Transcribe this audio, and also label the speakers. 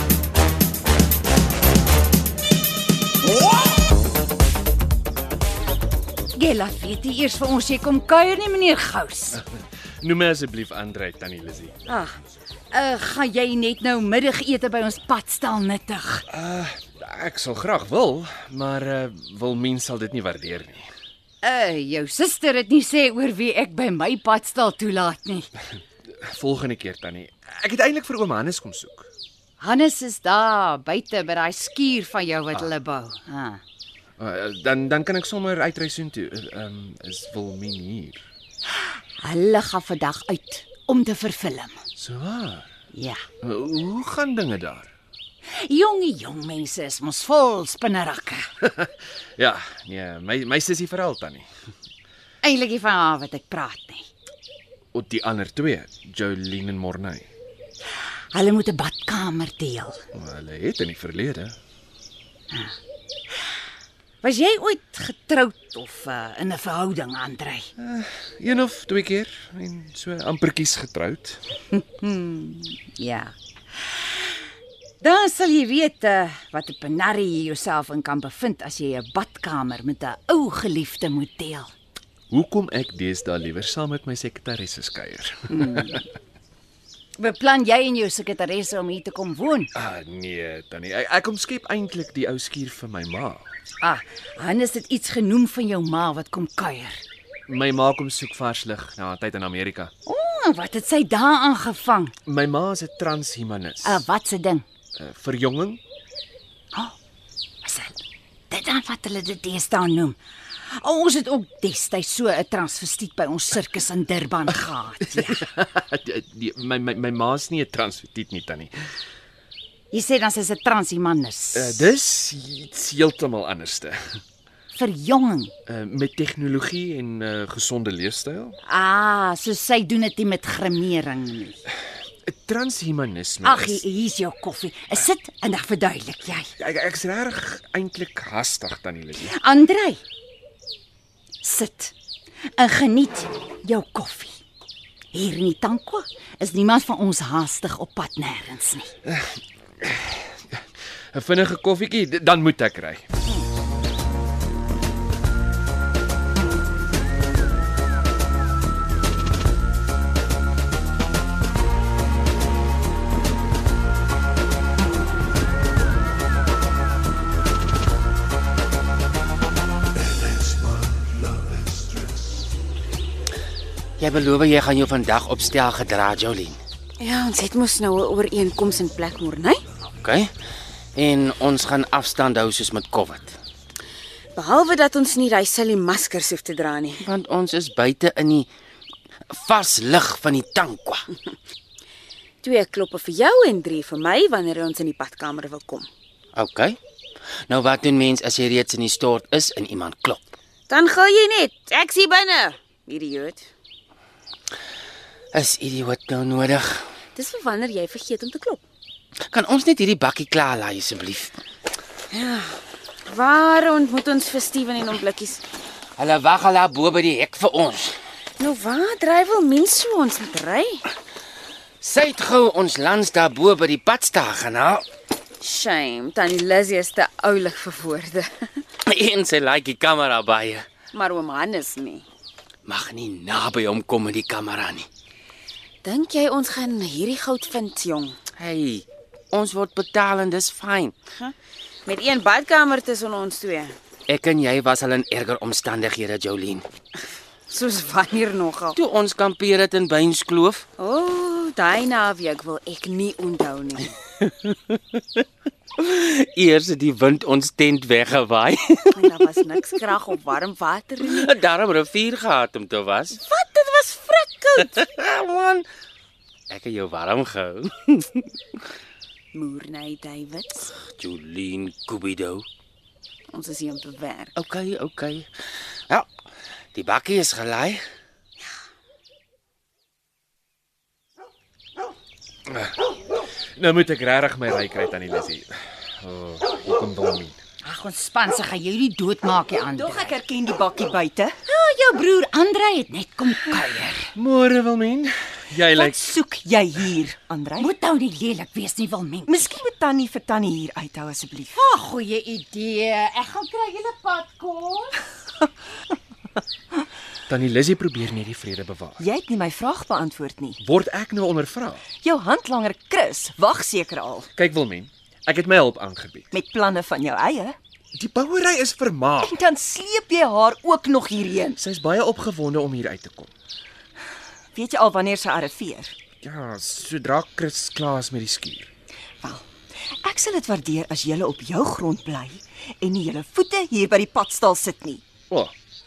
Speaker 1: Gela weet nie eers vir ons jy kom kuier nie meneer Gous.
Speaker 2: Noem my asseblief Andre Tannie Lizzie.
Speaker 1: Ag. Uh, gaan jy net nou middagete by ons padstal nuttig?
Speaker 2: Ah, Ek sal graag wil, maar uh, wil mens sal dit nie waardeer nie.
Speaker 1: Uh, jou suster het nie sê oor wie ek by my padstal toelaat nie.
Speaker 2: Volgende keer Tannie. Ek het eintlik vir oom Hannes kom soek.
Speaker 1: Hannes is daar buite by daai skuur van jou wat hulle bou. Ah. Ha.
Speaker 2: Uh, dan dan kan ek sommer uitry soontoe. Ehm uh, um, is Wilmien hier.
Speaker 1: Hulle gaan vandag uit om te vervilm.
Speaker 2: So waar.
Speaker 1: Ja.
Speaker 2: Uh, hoe gaan dinge daar?
Speaker 1: Jonge jong mense is mos vol spinnerakke.
Speaker 2: ja, nee, my my sussie veral Tannie.
Speaker 1: Eilik nie van haar wat ek praat nie.
Speaker 2: Op die ander twee, Jolene en Morney.
Speaker 1: Hulle moet 'n badkamer deel.
Speaker 2: Maar Hulle het in die verlede.
Speaker 1: Was jy ooit getroud of uh, in 'n verhouding, Andrej?
Speaker 2: Een of twee keer en so ampertjies getroud.
Speaker 1: Ja. Dan sal jy weet eh, wat 'n penarie jy jouself in kan bevind as jy 'n badkamer met 'n ou geliefde moet deel.
Speaker 2: Hoekom ek deesdae liewer saam met my sekretaresse kuier?
Speaker 1: Beplan jy en jou sekretaresse om hier te kom woon?
Speaker 2: Ah nee, Tannie. Ek, ek omskep eintlik die ou skuur vir my ma.
Speaker 1: Ah, Hannes het iets genoem van jou ma wat kom kuier.
Speaker 2: My ma kom soek vars lig na haar tyd in Amerika.
Speaker 1: O, oh, wat het sy daaraan gevang?
Speaker 2: My ma is 'n transhumanis.
Speaker 1: 'n Wat se ding?
Speaker 2: Uh, verjonging?
Speaker 1: Is dit? Dit dan wat hulle dit deesdae noem. O, ons het ook destyds so 'n transvestiet by ons sirkus in Durban gehad. Ja.
Speaker 2: die, die, my my my ma is nie 'n transvestiet nie, Tannie.
Speaker 1: Jy sê dan sy's 'n transimanus.
Speaker 2: Uh, dis iets heeltemal anderste.
Speaker 1: Verjonging.
Speaker 2: Uh, met tegnologie en uh, gesonde leefstyl.
Speaker 1: Ah, so sy doen dit nie met grimering nie.
Speaker 2: Uh, Transhumanisme.
Speaker 1: Ag,
Speaker 2: is-
Speaker 1: hier- hier's jou koffie. Ek Sit en dan verduidelik jy.
Speaker 2: ek ek's reg eintlik hastig, Tannie Lizzie.
Speaker 1: Andrej. Sit en geniet jou koffie. Hier in die Tankwa is niemand van ons haastig op pad nêrens nie.
Speaker 2: 'n Vinnige koffietjie, d- dan moet ek ry.
Speaker 3: Jy beloof jy gaan jou vandag opstel gedra, Jolien.
Speaker 4: Ja, ons het mos nou 'n ooreenkoms in plek Morney,
Speaker 3: OK? En ons gaan afstand hou soos met COVID.
Speaker 4: behalwe dat ons nie daai silly maskers hoef te dra nie.
Speaker 3: Want ons is buite in die vars lig van die tankwa.
Speaker 4: Twee kloppe vir jou en drie vir my wanneer ons in die badkamer wil kom.
Speaker 3: OK? Nou wat doen mens as jy reeds in die stort is en iemand klop?
Speaker 4: Dan gaan jy net. Ek's hier binne. Idioot.
Speaker 3: Is idioot nou nodig?
Speaker 4: Dis vir wanneer jy vergeet om te klop.
Speaker 3: Kan ons net hierdie bakkie klaar laai asseblief?
Speaker 4: Waar ontmoet ons vir Steven en hom blikkies?
Speaker 3: Hulle wag al daar bo by die hek vir ons.
Speaker 4: Nou waar dryf wel mense so ons met ry?
Speaker 3: Syt gou ons lands daar bo by die padstaal gaan haal.
Speaker 4: Shame, tannie Lizzie is te oulik vir woorde.
Speaker 3: En sy laai die kamera by.
Speaker 4: maar oom Hannes nie.
Speaker 3: Mag nie naby hom kom met die kamera nie.
Speaker 4: Dink jy ons gaan hierdie goud vind, jong?
Speaker 3: Hey, ons word betaal en dis fyn.
Speaker 4: Met een badkamer tussen ons twee.
Speaker 3: Ek en jy was al in erger omstandighede, Jolien.
Speaker 4: Soos wanneer nogal.
Speaker 3: Toe ons kampeer het in Beinskloof,
Speaker 4: O, oh, daai naweek wil ek nie onthou nie.
Speaker 3: eers het die wind ons tent weggewaai.
Speaker 4: En daar was niks krag of warm water nie.
Speaker 3: Daarom rivier gehad om te was. Ja,
Speaker 4: Wat? Dit was frikkoud.
Speaker 3: Man, ek het jou warm gehou.
Speaker 4: Moerney Davids,
Speaker 3: Jolien Kubido.
Speaker 4: ons is hier om te werk.
Speaker 3: Okay, okay. Ja. Die bakkie is gelaai.
Speaker 2: Nou moet ek regtig my ry kry Tannie Lizzie. O, oh, hier kom Wilmien.
Speaker 1: Ag, ons span se gaan jou nie doodmaak nie, Andre.
Speaker 5: Tog ek herken die bakkie buite.
Speaker 1: Ja, jou broer Andre het net kom kuier.
Speaker 2: Môre Wilmien. Jy
Speaker 5: Wat
Speaker 2: lyk
Speaker 5: soek jy hier, Andrej?
Speaker 1: Moet nou nie lelik wees nie, Wilmien.
Speaker 5: Miskien moet Tannie vir Tannie hier uithou asseblief.
Speaker 1: Ag, goeie idee. Ek gaan kry julle padkos.
Speaker 2: Tannie Lizzie probeer net die vrede bewaar.
Speaker 5: Jy het nie my vraag beantwoord nie.
Speaker 2: Word ek nou ondervra?
Speaker 5: Jou handlanger Chris wag seker al
Speaker 2: Kyk Wilmien, ek het my hulp aangebied.
Speaker 5: met planne van jou eie.
Speaker 2: Die bouery is vermaak.
Speaker 5: En dan sleep jy haar ook nog hierheen.
Speaker 2: Sy's baie opgewonde om hier uit te kom.
Speaker 5: Weet jy al wanneer sy arriveer?
Speaker 2: Ja, sodra Chris klaar is met die skuur.
Speaker 5: Wel, ek sal dit waardeer as jy op jou grond bly en nie jou voete hier by die padstal sit nie.
Speaker 2: O,